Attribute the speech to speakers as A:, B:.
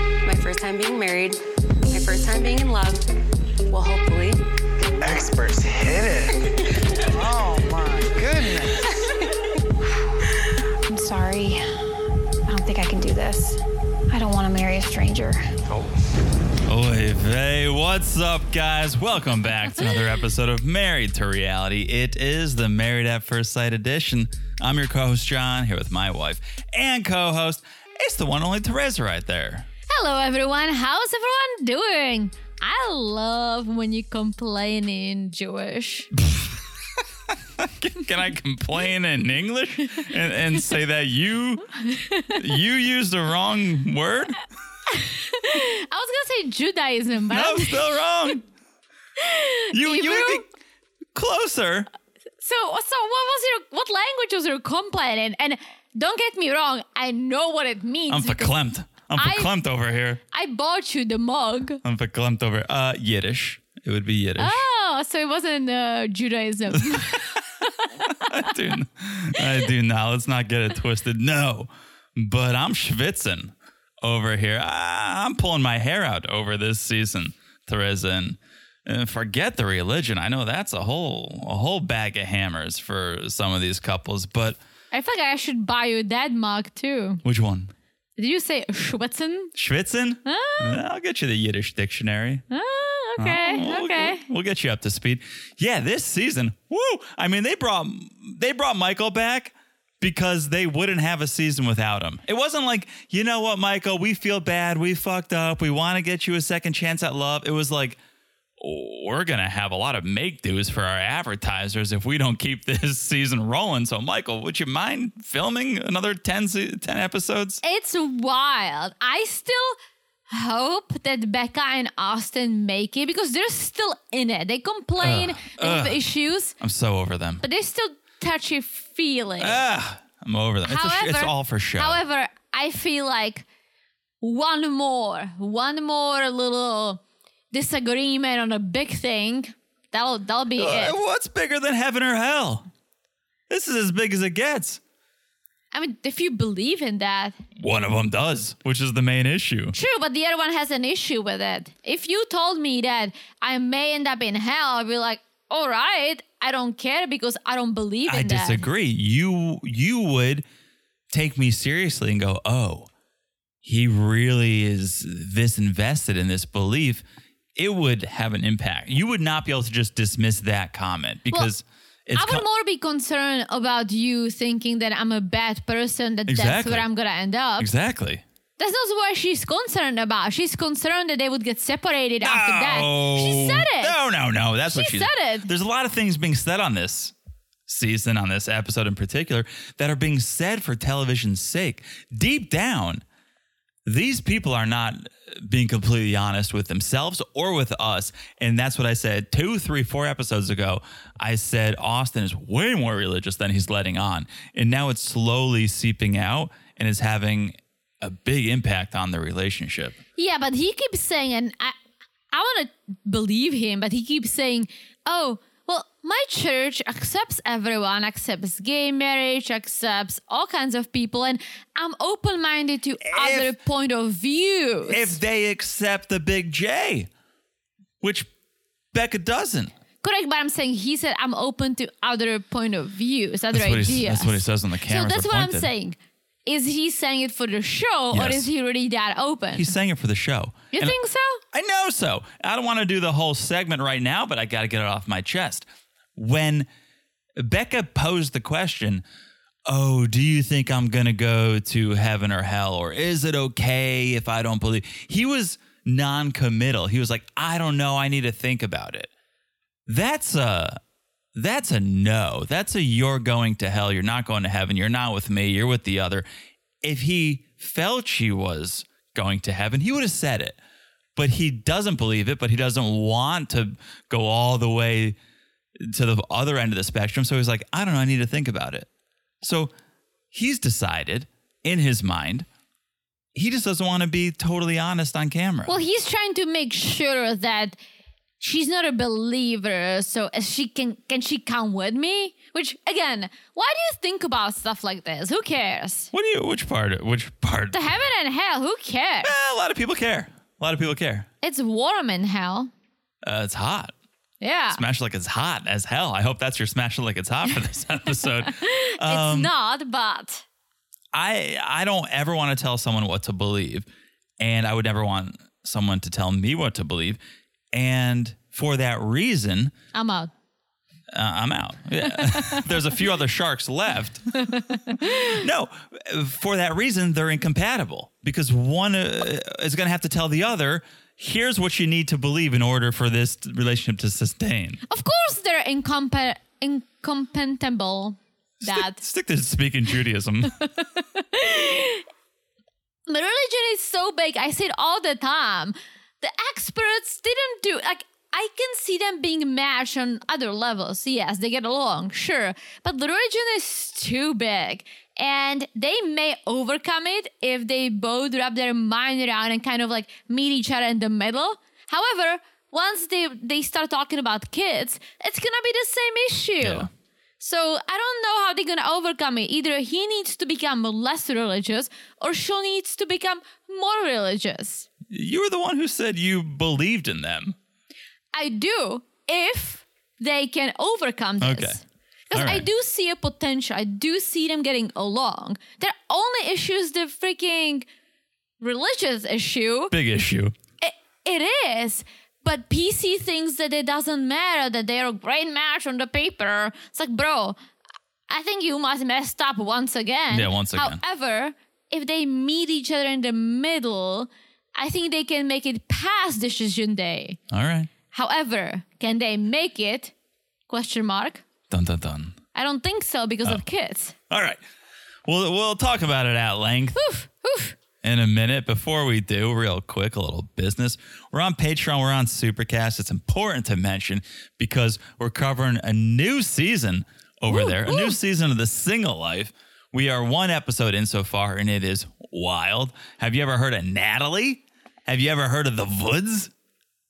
A: my first time being married, my first time being in love. Well, hopefully.
B: Experts hit it. oh my goodness.
C: I'm sorry. I don't think I can do this. I don't want to marry a stranger.
D: Oy vey, what's up, guys? Welcome back to another episode of Married to Reality. It is the Married at First Sight edition. I'm your co host, John, here with my wife and co host. It's the one and only Teresa right there.
E: Hello, everyone. How's everyone doing? I love when you complain in Jewish.
D: Can I complain in English and, and say that you you used the wrong word?
E: I was gonna say Judaism, but
D: No,
E: I'm-
D: still wrong. You you would be closer.
E: so so. What was your what language was your complaint in? And don't get me wrong, I know what it means.
D: I'm
E: because
D: verklempt. I'm
E: I-
D: verklempt over here.
E: I bought you the mug.
D: I'm verklempt over. Uh, Yiddish. It would be Yiddish.
E: Oh, so it wasn't uh, Judaism.
D: I, do, I do not. Let's not get it twisted. No, but I'm schwitzing over here. I, I'm pulling my hair out over this season, Teresa. And, and forget the religion. I know that's a whole a whole bag of hammers for some of these couples. But
E: I feel like I should buy you that mug too.
D: which one?
E: Did you say Schwitzen?
D: Schwitzen? I'll get you the Yiddish dictionary.
E: Oh, okay,
D: We'll-
E: okay.
D: We'll, get you up to speed. Yeah, this season, woo! I mean, they brought they brought Michael back because they wouldn't have a season without him. It wasn't like, you know what, Michael, we feel bad, we fucked up, we want to get you a second chance at love. It was like we're gonna have a lot of make dues for our advertisers if we don't keep this season rolling. So, Michael, would you mind filming another 10, se- 10 episodes?
E: It's wild. I still hope that Becca and Austin make it because they're still in it. They complain, they have issues,
D: I'm so over them.
E: but they're still touchy feeling.
D: Ah, I'm over them. It's, a sh- it's all for show.
E: However, I feel like one more, one more little disagreement on a big thing. That'll that'll be
D: Uh,
E: it.
D: what's bigger than heaven or hell? This is as big as it gets.
E: I mean, if you believe in that,
D: One of them does, which is the main issue.
E: True, but the other one has an issue with it. If you told me that I may end up in hell, I'd be like, all right, I don't care because I don't believe in
D: I
E: that.
D: disagree. You you would take me seriously and go, "Oh, he really is this invested in this belief." It would have an impact. You would not be able to just dismiss that comment because it's
E: I would
D: co-
E: more be concerned about you thinking that I'm a bad person, that that's
D: Exactly.
E: where I'm going to end up.
D: exactly.
E: That's not what she's concerned about. She's concerned that they would get separated after that. She said it.
D: No, no, no. That's what
E: She
D: she
E: said it.
D: There's a lot of things being said on this season, on this episode in particular, that are being said for television's sake. Deep down, these people are not being completely honest with themselves or with us. And that's what I said two, three, four episodes ago. I said Austin is way more religious than he's letting on. And now it's slowly seeping out and is having a big impact on the relationship.
E: Yeah, but he keeps saying, and I, I want to believe him, but he keeps saying, oh, well, my church accepts everyone, accepts gay marriage, accepts all kinds of people, and I'm open minded to other point of views.
D: if they accept the big J, which Becca doesn't.
E: Correct, but I'm saying he said I'm open to other point of views, other
D: That's what
E: ideas.
D: he- that's what he says on the
E: So
D: cameras
E: that's
D: are
E: what I'm
D: pointed.
E: saying. Is he saying it for the show, or
D: Yes.
E: is he really that open?
D: He sang it for the show.
E: you
D: And
E: think so?
D: I know so. I don't want to do the whole segment right now, but I got to get it off my chest. When Becca posed the question, Oh, do you think I'm going to go to heaven or hell? Or is it okay if I don't believe? He was non committal. He was like, I don't know. I need to think about it. That's a. That's a no. That's a you're going to hell. You're not going to heaven. You're not with me. You're with the other. If he felt she was going to heaven, he would have said it but he doesn't believe it, but he doesn't want to go all the way to the other end of the spectrum. So he's like, I don't know, I need to think about it. So he's decided in his mind, he just doesn't want to be totally honest on camera.
E: Well, he's trying to make sure that she's not a believer, so as she can can she come with me? Which again, why do you think about stuff like this? Who cares?
D: What do you? Which part? Which part?
E: The heaven and hell, who cares?
D: Eh, a lot of people care. A lot of people care.
E: It's warm in hell.
D: Uh, it's hot.
E: Yeah.
D: Smash like it's hot as hell. I hope that's your smash it like it's hot for this episode.
E: it's not, but
D: I I don't ever want to tell someone what to believe, and I would never want someone to tell me what to believe. And for that reason,
E: I'm out.
D: uh, I'm out. Yeah. There's a few other sharks left. no, for that reason, they're incompatible because one uh, is going to have to tell the other, here's what you need to believe in order for this relationship to sustain.
E: Of course they're incompa- incompatible. That
D: Stick to speaking Judaism.
E: the religion is so big. I say it all the time. The experts didn't do like I can see them being matched on other levels. Yes, they get along, sure, but the religion is too big, and they may overcome it if they both wrap their mind around and kind of like meet each other in the middle. However, once they they start talking about kids, it's gonna be the same issue.
D: Yeah.
E: So I don't know how they're gonna overcome it. Either he needs to become less religious, or she needs to become more religious.
D: you were the one who said you believed in them.
E: I do if they can overcome this.
D: Okay.
E: Because I
D: Alright.
E: do see a potential. I do see them getting along. Their only issue is the freaking religious issue.
D: Big issue.
E: It, it is. But PC thinks that it doesn't matter that they're a great match on the paper. It's like, bro, I think you must messed up once again.
D: Yeah, once again.
E: However, if they meet each other in the middle, I think they can make it past decision day.
D: All right.
E: However, can they make it? Question mark.
D: Dun dun dun.
E: I don't think so because
D: Uh.
E: of kids.
D: All right. We'll we'll talk about it at length
E: Oof, oof.
D: in a minute. Before we do, real quick, a little business. We're on Patreon. We're on Supercast. It's important to mention because we're covering a new season over
E: Woo,
D: there, a
E: woo.
D: new season of The Single Life. We are one episode in so far, and it is wild. Have you ever heard of Natalie? Have you ever heard of The Woods?